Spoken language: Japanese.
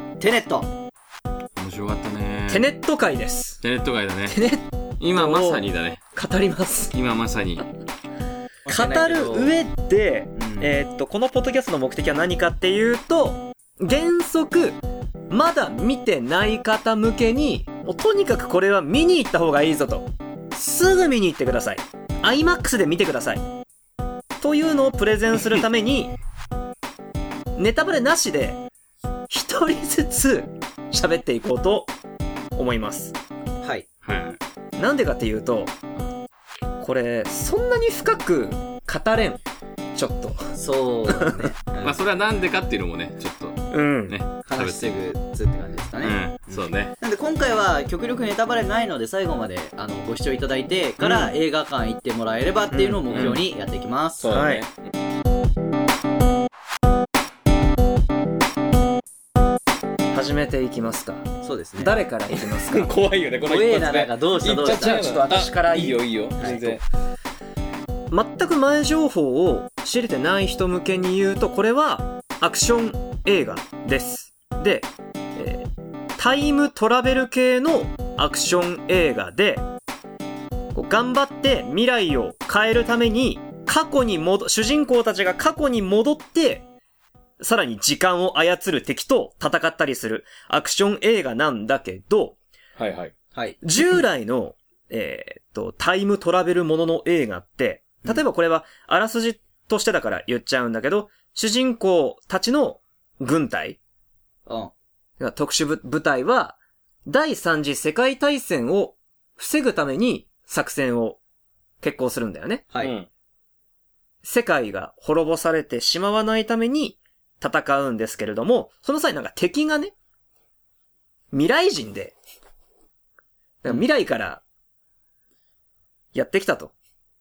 テネット。面白かったね。テネット界ですテネット街だね。テネ今まさにだね。語ります今まさに。語る上で、うんえーっとこのポッドキャストの目的は何かっていうと原則まだ見てない方向けにもうとにかくこれは見に行った方がいいぞとすぐ見に行ってください iMAX で見てくださいというのをプレゼンするためにネタバレなしで一人ずつ喋っていこうと思いますはい。はい。なんでかっていうとこれそんなに深く語れんちょっとそうだ ね。うんまあそれはなんでかっていうのもね、ちょっとうんね、話す喋って。ぐつって感じですかね。うん、そうね。なんで今回は極力ネタバレないので最後まであのご視聴いただいてから映画館行ってもらえればっていうのを目標にやっていきます。だね始めていきますかそうですね。誰からいきますか怖いよね、こ怖えな、なんかどうしたどうしちゃたう。ちょっと私からいいいいよ。全然全く前情報を知れてない人向けに言うとこれはアクション映画ですで、えータイムトラベル系のアクション映画でこう頑張って未来を変えるために過去に戻主人公たちが過去に戻ってさらに時間を操る敵と戦ったりするアクション映画なんだけど、はいはい。はい。従来の、えーっと、タイムトラベルものの映画って、例えばこれは、あらすじとしてだから言っちゃうんだけど、主人公たちの軍隊、うん。特殊部部隊は、第三次世界大戦を防ぐために作戦を決行するんだよね。はうい。ん世界が滅ぼされてしまわないために戦うんですけれども、その際なんか敵がね、未来人で、だから未来からやってきたと。